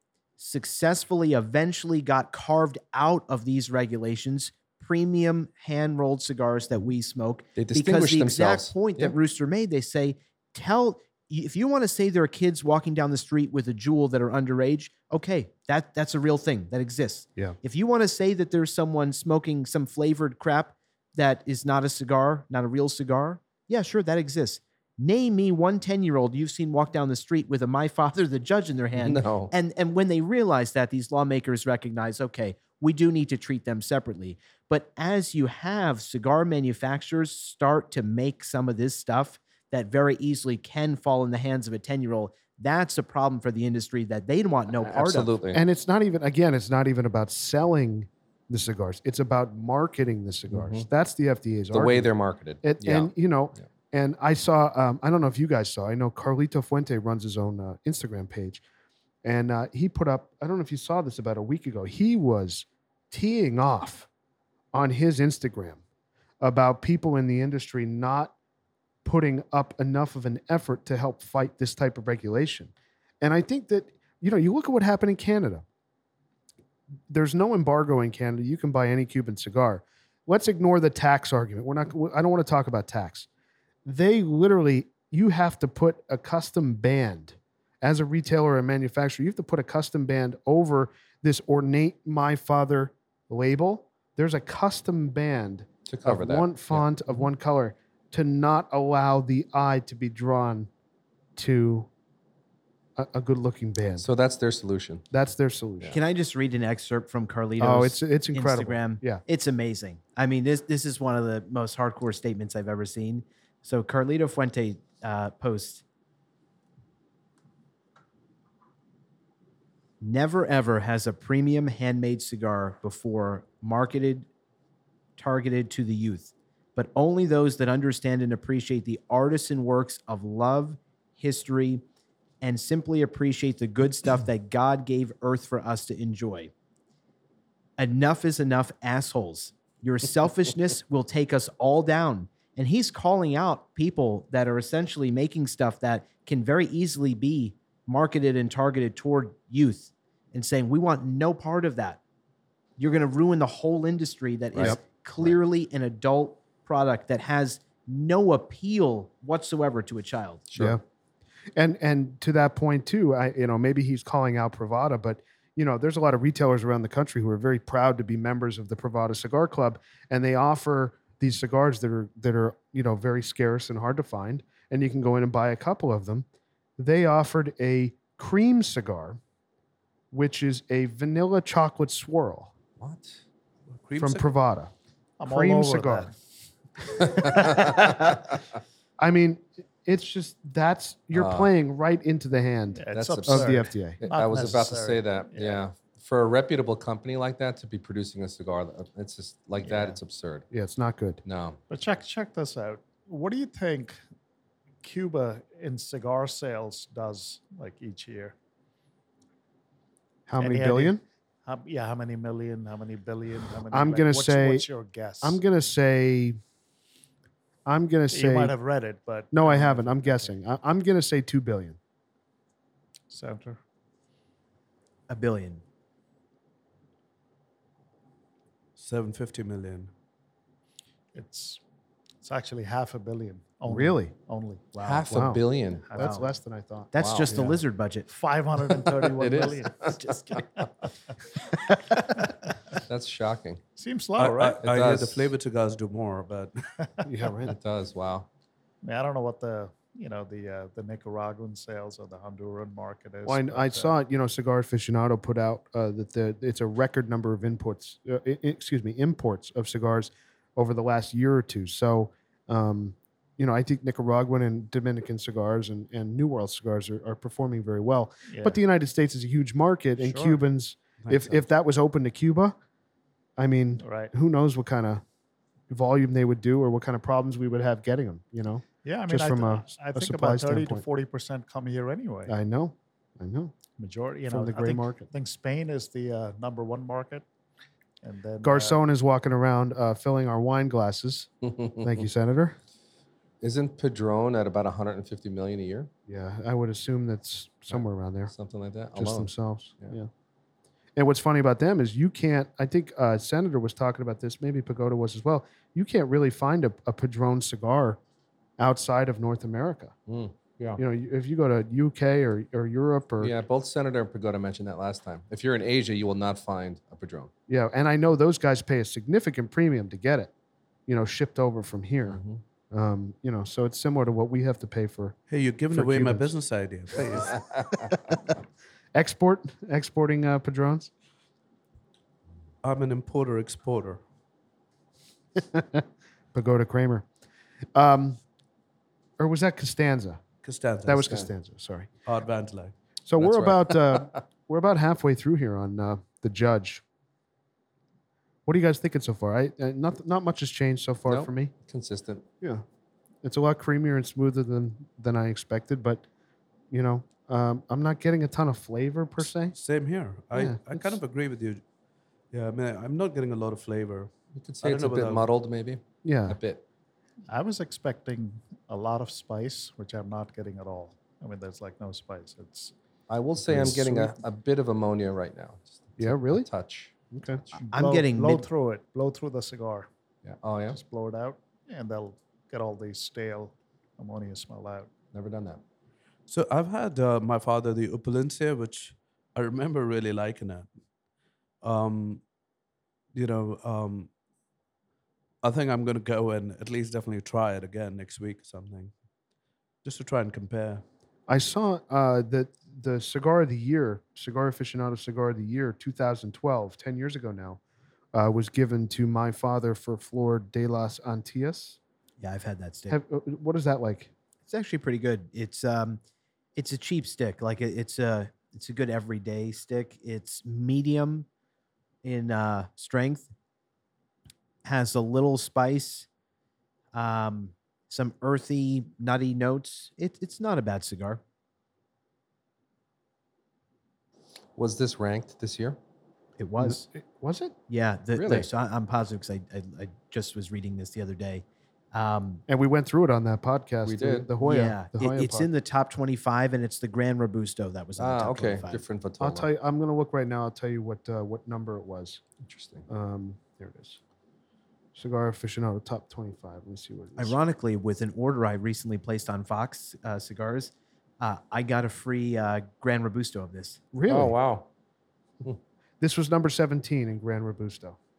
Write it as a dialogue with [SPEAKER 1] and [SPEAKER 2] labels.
[SPEAKER 1] successfully eventually got carved out of these regulations premium hand rolled cigars that we smoke
[SPEAKER 2] They
[SPEAKER 1] because
[SPEAKER 2] distinguish
[SPEAKER 1] the
[SPEAKER 2] themselves.
[SPEAKER 1] exact point
[SPEAKER 2] Yeah.
[SPEAKER 1] that rooster made they say tell if you want to say there are kids walking down the street with a jewel that are underage okay that that's a real thing that exists
[SPEAKER 3] Yeah.
[SPEAKER 1] if you want to say that there's someone smoking some flavored crap that is not a cigar not a real cigar yeah sure that exists name me one 10 year old you've seen walk down the street with a my father the judge in their hand
[SPEAKER 2] no.
[SPEAKER 1] and and when they realize that, these lawmakers recognize, okay, we do need to treat them separately. But as you have cigar manufacturers start to make some of this stuff that very easily can fall in the hands of a 10 year old, that's a problem for the industry that they want no part of.
[SPEAKER 2] Absolutely.
[SPEAKER 3] And it's not even again, it's not even about selling the cigars. It's about marketing the cigars. That's the FDA's
[SPEAKER 2] Mm-hmm. the way they're marketed.
[SPEAKER 3] it,
[SPEAKER 2] yeah.
[SPEAKER 3] and you know,
[SPEAKER 2] Yeah.
[SPEAKER 3] and I saw um, I don't know if you guys saw. I know Carlito Fuente runs his own uh, Instagram page, and uh, he put up. I don't know if you saw this about a week ago. He was teeing off on his Instagram about people in the industry not putting up enough of an effort to help fight this type of regulation. And I think that, you know, you look at what happened in Canada. There's no embargo in Canada. You can buy any Cuban cigar. Let's ignore the tax argument. We're not I don't want to talk about tax. They literally you have to put a custom band as a retailer or a manufacturer, you have to put a custom band over this ornate my father label. There's a custom band
[SPEAKER 2] to cover
[SPEAKER 3] of
[SPEAKER 2] that.
[SPEAKER 3] one
[SPEAKER 2] Yeah.
[SPEAKER 3] font of one color to not allow the eye to be drawn to a, a good looking band.
[SPEAKER 2] So that's their solution.
[SPEAKER 3] That's their solution.
[SPEAKER 1] Can I just read an excerpt from Carlitos?
[SPEAKER 3] Oh, it's it's incredible.
[SPEAKER 1] Instagram.
[SPEAKER 3] Yeah.
[SPEAKER 1] It's amazing. I mean, this this is one of the most hardcore statements I've ever seen. So Carlito Fuente uh, posts. Never ever has a premium handmade cigar before marketed, targeted to the youth, but only those that understand and appreciate the artisan works of love, history, and simply appreciate the good stuff that God gave earth for us to enjoy enough is enough assholes. Your selfishness will take us all down. And he's calling out people that are essentially making stuff that can very easily be marketed and targeted toward youth and saying, we want no part of that. You're going to ruin the whole industry that is
[SPEAKER 2] Right. Yep.
[SPEAKER 1] clearly an adult product that has no appeal whatsoever to a child.
[SPEAKER 2] Sure.
[SPEAKER 3] Yeah. And and to that point too, I you know maybe he's calling out Pravada, but you know there's a lot of retailers around the country who are very proud to be members of the Pravada Cigar Club, and they offer these cigars that are that are you know very scarce and hard to find, and you can go in and buy a couple of them. They offered a cream cigar, which is a vanilla chocolate swirl
[SPEAKER 2] What?
[SPEAKER 4] Cream
[SPEAKER 3] from
[SPEAKER 4] cig-
[SPEAKER 3] Pravada.
[SPEAKER 5] I'm
[SPEAKER 3] Cream
[SPEAKER 5] all over
[SPEAKER 3] cigar.
[SPEAKER 5] that.
[SPEAKER 3] I mean, it's just that's you're
[SPEAKER 2] Ah.
[SPEAKER 3] playing right into the hand
[SPEAKER 5] Yeah, it's
[SPEAKER 2] That's absurd.
[SPEAKER 3] of the
[SPEAKER 5] absurd.
[SPEAKER 3] FDA.
[SPEAKER 2] I
[SPEAKER 5] Not
[SPEAKER 2] was about to
[SPEAKER 5] necessary.
[SPEAKER 2] say that. Yeah.
[SPEAKER 5] Yeah.
[SPEAKER 2] For a reputable company like that to be producing a cigar, uh, it's just like that.
[SPEAKER 5] Yeah.
[SPEAKER 2] It's absurd.
[SPEAKER 3] Yeah, it's not good.
[SPEAKER 2] No.
[SPEAKER 5] But check check this out. What do you think Cuba in cigar sales does like each year?
[SPEAKER 3] How
[SPEAKER 5] Any
[SPEAKER 3] many
[SPEAKER 5] idea?
[SPEAKER 3] billion?
[SPEAKER 5] How, yeah, how many million? How many billion? How many?
[SPEAKER 3] I'm
[SPEAKER 5] like,
[SPEAKER 3] gonna
[SPEAKER 5] what's-
[SPEAKER 3] say-
[SPEAKER 5] What's your guess?
[SPEAKER 3] I'm gonna say. I'm gonna
[SPEAKER 5] You
[SPEAKER 3] say.
[SPEAKER 5] might have read it, but
[SPEAKER 3] No, I haven't. I'm guessing. I, I'm gonna say two billion.
[SPEAKER 5] Center.
[SPEAKER 1] a billion.
[SPEAKER 4] 750 million.
[SPEAKER 5] It's it's actually half a billion. Only,
[SPEAKER 3] Really?
[SPEAKER 5] Only. Wow.
[SPEAKER 2] Half
[SPEAKER 3] Wow.
[SPEAKER 2] a billion.
[SPEAKER 3] That's
[SPEAKER 5] Wow.
[SPEAKER 3] less than I thought.
[SPEAKER 1] That's
[SPEAKER 2] Wow.
[SPEAKER 1] just the
[SPEAKER 3] Yeah.
[SPEAKER 1] lizard budget.
[SPEAKER 5] 531
[SPEAKER 2] It is.
[SPEAKER 5] million. Just kidding.
[SPEAKER 2] That's shocking.
[SPEAKER 5] Seems
[SPEAKER 4] I,
[SPEAKER 5] low, Oh, right?
[SPEAKER 4] I, I hear the
[SPEAKER 2] does.
[SPEAKER 4] flavor cigars do more, but
[SPEAKER 3] yeah, right.
[SPEAKER 2] It does. Wow.
[SPEAKER 5] I, mean, I don't know what the you know the uh, the Nicaraguan sales or the Honduran market is.
[SPEAKER 3] Well,
[SPEAKER 5] but,
[SPEAKER 3] I, I
[SPEAKER 5] uh,
[SPEAKER 3] saw it. You know, Cigar Aficionado put out uh, that the it's a record number of inputs. Uh, i- i- excuse me, imports of cigars over the last year or two. So, um, you know, I think Nicaraguan and Dominican cigars and, and New World cigars are, are performing very well.
[SPEAKER 5] yeah.
[SPEAKER 3] But the United States is a huge market, and
[SPEAKER 5] Sure.
[SPEAKER 3] Cubans. If if that was open to Cuba, I mean,
[SPEAKER 5] right.
[SPEAKER 3] who knows what kind of volume they would do or what kind of problems we would have getting them. You know,
[SPEAKER 5] Yeah, I mean,
[SPEAKER 3] just
[SPEAKER 5] I,
[SPEAKER 3] from
[SPEAKER 5] th-
[SPEAKER 3] a-
[SPEAKER 5] I
[SPEAKER 3] a
[SPEAKER 5] think
[SPEAKER 3] supply
[SPEAKER 5] about thirty
[SPEAKER 3] standpoint.
[SPEAKER 5] to forty percent come here anyway.
[SPEAKER 3] I know, I know
[SPEAKER 5] Majority, you
[SPEAKER 3] from
[SPEAKER 5] know,
[SPEAKER 3] the
[SPEAKER 5] I
[SPEAKER 3] gray
[SPEAKER 5] think,
[SPEAKER 3] market.
[SPEAKER 5] I think Spain is the uh, number one market, and then uh,
[SPEAKER 3] Garcon is walking around uh, filling our wine glasses. Thank you, Senator.
[SPEAKER 2] Isn't Padron at about 150 million a year?
[SPEAKER 3] Yeah, I would assume that's somewhere around there,
[SPEAKER 2] Something like that.
[SPEAKER 3] just
[SPEAKER 2] alone.
[SPEAKER 3] themselves.
[SPEAKER 2] Yeah.
[SPEAKER 3] Yeah. And what's funny about them is you can't. I think uh, Senator was talking about this. Maybe Pagoda was as well. You can't really find a, a Padron cigar outside of North America.
[SPEAKER 2] Mm.
[SPEAKER 3] You know, you- if you go to UK or, or Europe or
[SPEAKER 2] Yeah, both Senator and Pagoda mentioned that last time. If you're in Asia, you will not find a Padron.
[SPEAKER 3] Yeah, and I know those guys pay a significant premium to get it, you know, shipped over from here.
[SPEAKER 2] Mhm.
[SPEAKER 3] Um, you know, so it's similar to what we have to pay for
[SPEAKER 4] hey, you're giving
[SPEAKER 3] For
[SPEAKER 4] away my
[SPEAKER 3] Cubans.
[SPEAKER 4] business idea. Please.
[SPEAKER 3] export exporting uh, padrons.
[SPEAKER 4] I'm an importer exporter.
[SPEAKER 3] Pagoda Kramer, um, or was that Costanza?
[SPEAKER 4] Costanza.
[SPEAKER 3] That was Costanza. Sorry.
[SPEAKER 4] Art Van Dyke.
[SPEAKER 3] So
[SPEAKER 2] That's
[SPEAKER 3] we're
[SPEAKER 2] right.
[SPEAKER 3] about uh, we're about halfway through here on uh, the judge. What are you guys thinking so far? I uh, not not much has changed so far
[SPEAKER 2] Nope.
[SPEAKER 3] for me.
[SPEAKER 2] Consistent.
[SPEAKER 3] Yeah, it's a lot creamier and smoother than than I expected, but you know, um, I'm not getting a ton of flavor per se.
[SPEAKER 4] Same here. I,
[SPEAKER 3] Yeah,
[SPEAKER 4] I kind of agree with you. Yeah, I mean, I'm not getting a lot of flavor.
[SPEAKER 2] You could say
[SPEAKER 4] don't
[SPEAKER 2] it's a
[SPEAKER 4] know
[SPEAKER 2] bit
[SPEAKER 4] about-
[SPEAKER 2] muddled, maybe.
[SPEAKER 3] Yeah,
[SPEAKER 2] A bit.
[SPEAKER 5] I was expecting a lot of spice, which I'm not getting at all. I mean, there's like no spice. It's
[SPEAKER 2] I will say I'm getting a, a bit of ammonia right now. Just a
[SPEAKER 3] yeah, really.
[SPEAKER 2] touch.
[SPEAKER 3] Okay.
[SPEAKER 1] I'm
[SPEAKER 5] blow-
[SPEAKER 1] getting
[SPEAKER 5] blow
[SPEAKER 1] mid-
[SPEAKER 5] through it, blow through the cigar,
[SPEAKER 2] Yeah. Oh yeah.
[SPEAKER 5] just blow it out, and they'll get all the stale ammonia smell out.
[SPEAKER 2] Never done that.
[SPEAKER 4] So I've had uh, my father the Opulencia, which I remember really liking it. Um, you know, um, I think I'm going to go and at least definitely try it again next week or something, just to try and compare.
[SPEAKER 3] I saw uh, that the cigar of the year, cigar aficionado cigar of the year, 2012, 10 years ago now, uh, was given to my father for Flor de las Antillas.
[SPEAKER 1] Yeah, I've had that stick.
[SPEAKER 3] Have, uh, what is that like?
[SPEAKER 1] it's actually pretty good. It's um, it's a cheap stick. Like it, it's a it's a good everyday stick. It's medium in uh, strength. Has a little spice, um, some earthy, nutty notes. It, it's not a bad cigar.
[SPEAKER 2] Was this ranked this year?
[SPEAKER 1] It was.
[SPEAKER 3] Was it?
[SPEAKER 1] Yeah, the, the-
[SPEAKER 2] Really?
[SPEAKER 1] so I, I'm positive because I, I I just was reading this the other day. Um,
[SPEAKER 3] And we went through it on that podcast.
[SPEAKER 2] We
[SPEAKER 3] the-
[SPEAKER 2] did.
[SPEAKER 3] The Hoya.
[SPEAKER 1] yeah,
[SPEAKER 3] the
[SPEAKER 1] it-
[SPEAKER 3] Hoya
[SPEAKER 1] it's in the top 25, and it's the Grand Robusto that was in the
[SPEAKER 2] Ah,
[SPEAKER 1] top
[SPEAKER 2] okay.
[SPEAKER 1] 25.
[SPEAKER 2] Different Vitola.
[SPEAKER 3] pod. I'll tell you. I'm gonna look right now. I'll tell you what uh, what number it was.
[SPEAKER 2] Interesting.
[SPEAKER 3] Um, there it is. Cigar aficionado top 25. Let me see what it is.
[SPEAKER 1] Ironically, with an order I recently placed on Fox uh, cigars, uh, I got a free uh, Grand Robusto of this.
[SPEAKER 3] Really?
[SPEAKER 2] Oh wow.
[SPEAKER 3] This was number 17 in Gran Robusto